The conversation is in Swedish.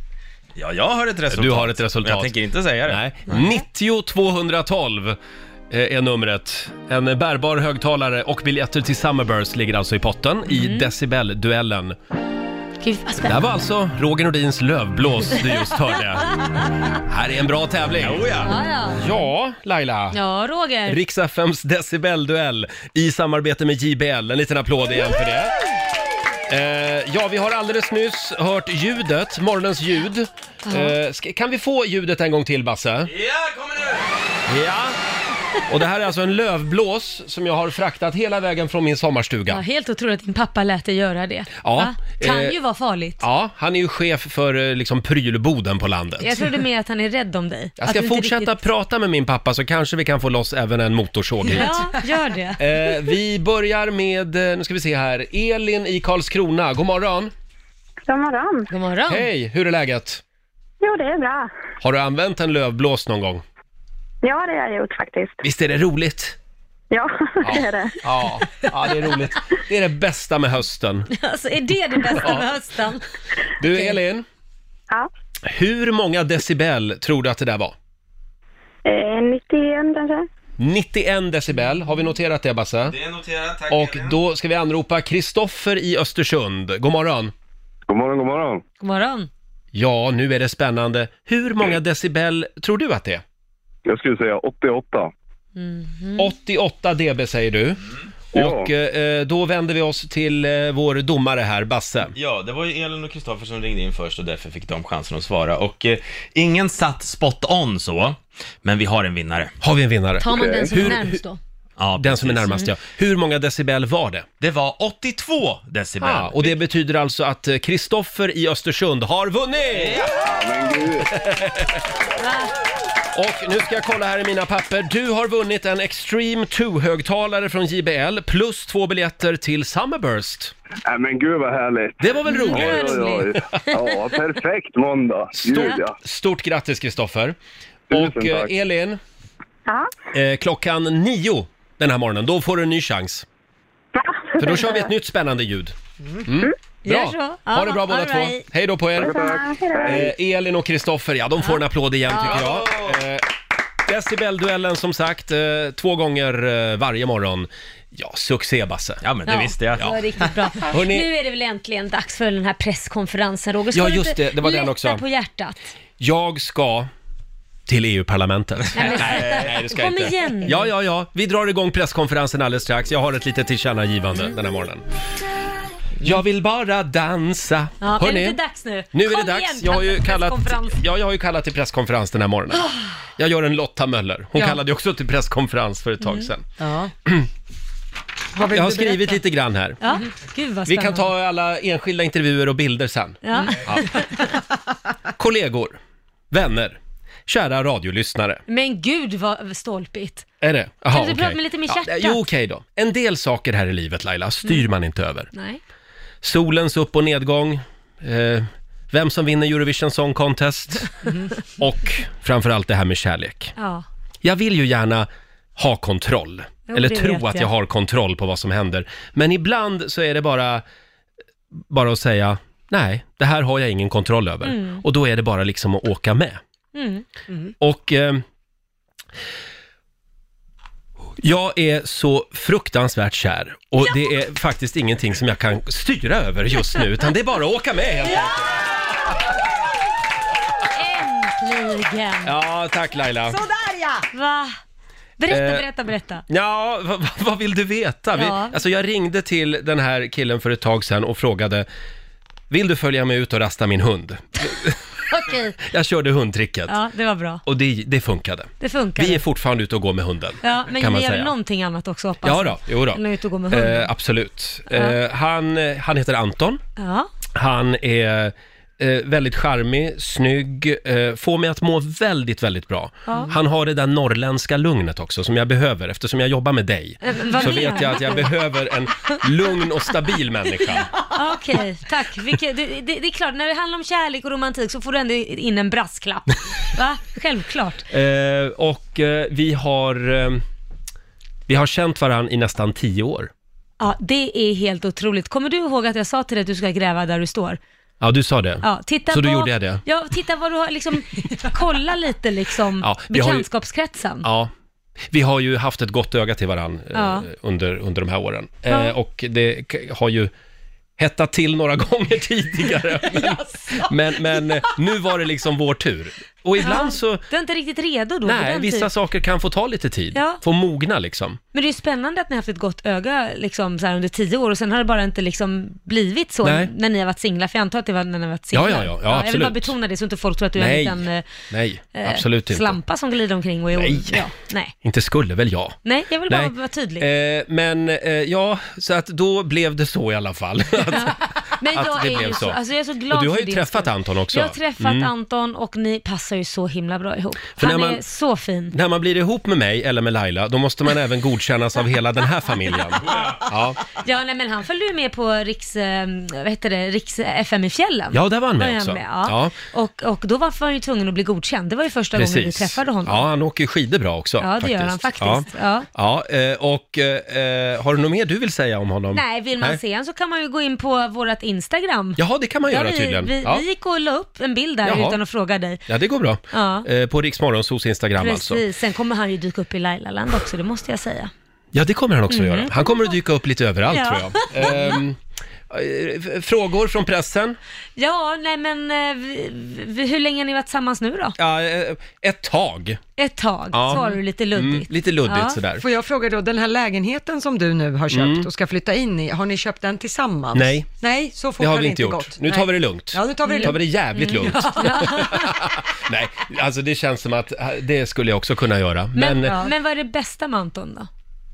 Ja, jag har ett resultat. Du har ett resultat. Men Jag tänker inte säga det. Nej, 90 212 eh, är numret. En bärbar högtalare och biljetter till Summerburst ligger alltså i potten i decibelduellen. Gud, vad Det här spännande. var alltså Roger Nordins lövblås du just hörde. här är en bra tävling. Ja, ja. Ja, Laila. ja, Roger. Rix FMs decibelduell i samarbete med JBL. En liten applåd igen för det. Eh, ja, vi har alldeles nyss hört ljudet, morgonens ljud. Eh, ska, kan vi få ljudet en gång till, Basse? Ja, kommer nu! Ja. Och det här är alltså en lövblås som jag har fraktat hela vägen från min Ja, sommarstuga. helt otroligt att din pappa lät dig göra det. Ja, Va? Kan eh, ju vara farligt. Ja, han är ju chef för eh, liksom prylboden på landet. Jag trodde mer att han är rädd om dig. Jag Att ska du inte fortsätta Riktigt... prata med min pappa så kanske vi kan få loss även en motorsåg hit. Ja, gör det. Eh, vi börjar med, eh, nu ska vi se här, Elin i Karlskrona. God morgon! God morgon. God morgon. Hej, hur är läget? Jo, det är bra. Har du använt en lövblås någon gång? Ja, det har jag gjort faktiskt. Visst är det roligt? Ja, det är det. Ja, ja det är roligt. Det är det bästa med hösten. Alltså, är det det bästa med hösten? Du Elin, Ja. hur många decibel tror du att det där var? Eh, 91 kanske? 91 decibel, har vi noterat det Basse? Det är noterat, tack Och Elin. då ska vi anropa Kristoffer i Östersund. God morgon! God morgon, god morgon. God morgon. Ja, nu är det spännande. Hur många decibel tror du att det är? Jag skulle säga 88. Mm. 88 dB säger du. Ja. Och eh, då vänder vi oss till eh, vår domare här, Basse. Ja, det var ju Elin och Kristoffer som ringde in först och därför fick de chansen att svara. Och eh, ingen satt spot on så, men vi har en vinnare. Har vi en vinnare? Tar man den som är Hur- närmst då? Ja, Den som är precis. närmast ja. Hur många decibel var det? Det var 82 decibel. Ah, och det betyder alltså att eh, Kristoffer i Östersund har vunnit! Men gud, Och nu ska jag kolla här i mina papper. Du har vunnit en Extreme 2-högtalare från JBL plus två biljetter till Summerburst. nej, äh, men gud vad härligt. Det var väl Oj, roligt? oj, oj. Ja, perfekt måndag. Gud, Stort, ja. stort grattis Kristoffer! Tusen Och eh, tack. Elin, Ja. eh, klockan nio den här morgonen, då får du en ny chans. För då kör vi ett nytt spännande ljud. Gör Mm. så. Bra! Ja, Ha det bra båda all två. right. Hej då på er! Detsamma. Hej då. Eh, Elin och Kristoffer, ja de får en applåd igen tycker jag. Eh, Decibelduellen som sagt, eh, två gånger eh, varje morgon. Ja, succé Basse. Ja, men det visste jag. Det var riktigt bra. Hörrni- Nu är det väl äntligen dags för den här presskonferensen, Roger. Ska Ja, du just inte det. Det var den lätta också. på hjärtat. Jag ska till EU-parlamentet. Nej, men sluta. Kom igen. Ja, ja, ja. Vi drar igång presskonferensen alldeles strax. Jag har ett litet tillkännagivande den här morgonen. Jag vill bara dansa. Ja, är Hörrni, det inte dags nu? Nu är Kom det dags. Igen, jag, har ju kallat, presskonferens. Ah. ja, jag har ju kallat till presskonferens den här morgonen. Jag gör en Lotta Möller. Hon Ja. kallade ju också till presskonferens för ett Mm. tag sedan. Ja. Jag har skrivit lite grann här. Ja, gud vad spännande. Vi kan ta alla enskilda intervjuer och bilder sen. Ja. Mm. Kollegor, vänner, kära radiolyssnare. Men gud vad stolpigt. Är det? Aha, Kan du prata med lite mer hjärta? jo, okej då. En del saker här i livet, Laila, styr Mm. man inte över. Nej. Solens upp och nedgång, eh, vem som vinner Eurovision Song Contest Mm. och framförallt det här med kärlek. Ja. Jag vill ju gärna ha kontroll, Jo, eller det vet tro att jag. jag. har kontroll på vad som händer. Men ibland så är det bara, bara att säga, nej, det här har jag ingen kontroll över. Och då är det bara liksom att åka med. Mm. Och eh, jag är så fruktansvärt kär och det är faktiskt ingenting som jag kan styra över just nu, utan det är bara att åka med helt enkelt. Äntligen! Ja, tack Laila. Va? Berätta, Eh, berätta, berätta. Ja, vad, vad vill du veta? Vi, Ja. Alltså jag ringde till den här killen för ett tag sedan och frågade Vill du följa med ut och rasta min hund? Okej. Jag körde hundtricket Ja, det var bra. och det, det funkade. Det funkar. Vi är fortfarande ute och går med hunden. Ja, men kan ni man gör väl säga. någonting annat också hoppas Ja jag. då, jo då. Än att ut och gå med hunden. Eh, absolut. Eh, han, eh, han heter Anton. Ja. Han är eh, väldigt charmig, snygg, eh, får mig att må väldigt, väldigt bra. Han har det där norrländska lugnet också som jag behöver eftersom jag jobbar med dig. Eh, vad så menar vet jag att jag behöver en lugn och stabil människa. Ja, Okej, tack. Vilket, det, det, det är klart, när det handlar om kärlek och romantik så får du ändå in en brasklapp. Va? Självklart. Eh, och eh, vi har... Eh, vi har känt varandra i nästan tio år. Ja, det är helt otroligt. Kommer du ihåg att jag sa till dig att du ska gräva där du står? Ja, du sa det. Ja, titta Så då vad- gjorde jag det? Ja, titta vad du har liksom, kolla lite liksom Ja, vi har ju- bekantskapskretsen. Ja. vi har ju haft ett gott öga till varann eh, Ja. under, under de här åren. Ja. Eh, och det k- har ju hettat till några gånger tidigare. Men, men, men eh, nu var det liksom vår tur. Och ibland så... Du är inte riktigt redo då? för Nej, den vissa typen. saker kan få ta lite tid. Ja. Få mogna liksom. Men det är ju spännande att ni har haft ett gott öga liksom, så här, under tio år och sen har det bara inte liksom, blivit så Nej. när ni har varit singlar, för jag antar att det var när ni har varit singlar. Ja, ja, ja, ja, Jag vill absolut. bara betona det så inte folk tror att du Nej. är en liten Nej, eh, absolut inte. slampa som glider omkring och är Nej. Ja, nej. Inte skulle väl jag? nej, jag vill bara Nej. vara tydlig. Eh, men eh, ja, så att då blev det så i alla fall. Men att jag det är blev ju så, så. alltså jag är så glad och du har för ju din träffat skull. Anton också. Mm. Jag har träffat Anton och ni passar ju så himla bra ihop. För när Han man- är så fin. När man blir ihop med mig eller med Laila, då måste man även godkännas av hela den här familjen. Ja, Ja, nej, men han följde ju med på Riks, eh, vad heter det, Riks FM i fjällen. ja där var han Var med jag också. med, ja. Och, och då var han ju tvungen att bli godkänd. Det var ju första gången vi träffade honom. Ja, han åker ju skidor bra också. Ja, det gör han faktiskt. Ja. Ja, eh, och eh, har du något mer du vill säga om honom? Nej, vill man se han så kan man ju gå in på vårt Instagram. Jaha, det kan man göra vi, tydligen. Vi, ja. vi gick och la upp en bild där Jaha. utan att fråga dig. ja, det går bra. Ja. Eh, på Riksmorgonsos Instagram Precis, alltså. sen kommer han ju dyka upp i Lailaland också, det måste jag säga. Ja, det kommer han också göra. Han kommer att dyka upp lite överallt Mhm. Ja. tror jag. Ehm, eh, f- frågor från pressen? Ja, nej men eh, vi, vi, hur länge har ni varit tillsammans nu då? Ja, eh, ett tag. Ett tag, Ja. svarar du lite luddigt. Mm, lite luddigt Ja. sådär. Får jag fråga då, den här lägenheten som du nu har köpt och ska flytta in i, har ni köpt den tillsammans? Mm. Nej. Nej, så fort Det har har vi det inte gjort. gått. Nu tar Nej. vi det lugnt. Mm. Ja, nu tar vi det Nu tar vi lugnt. det jävligt Mm. lugnt. Nej, alltså det känns som att eh, det skulle jag också kunna göra. Men, Men, men vad är det bästa med Anton då?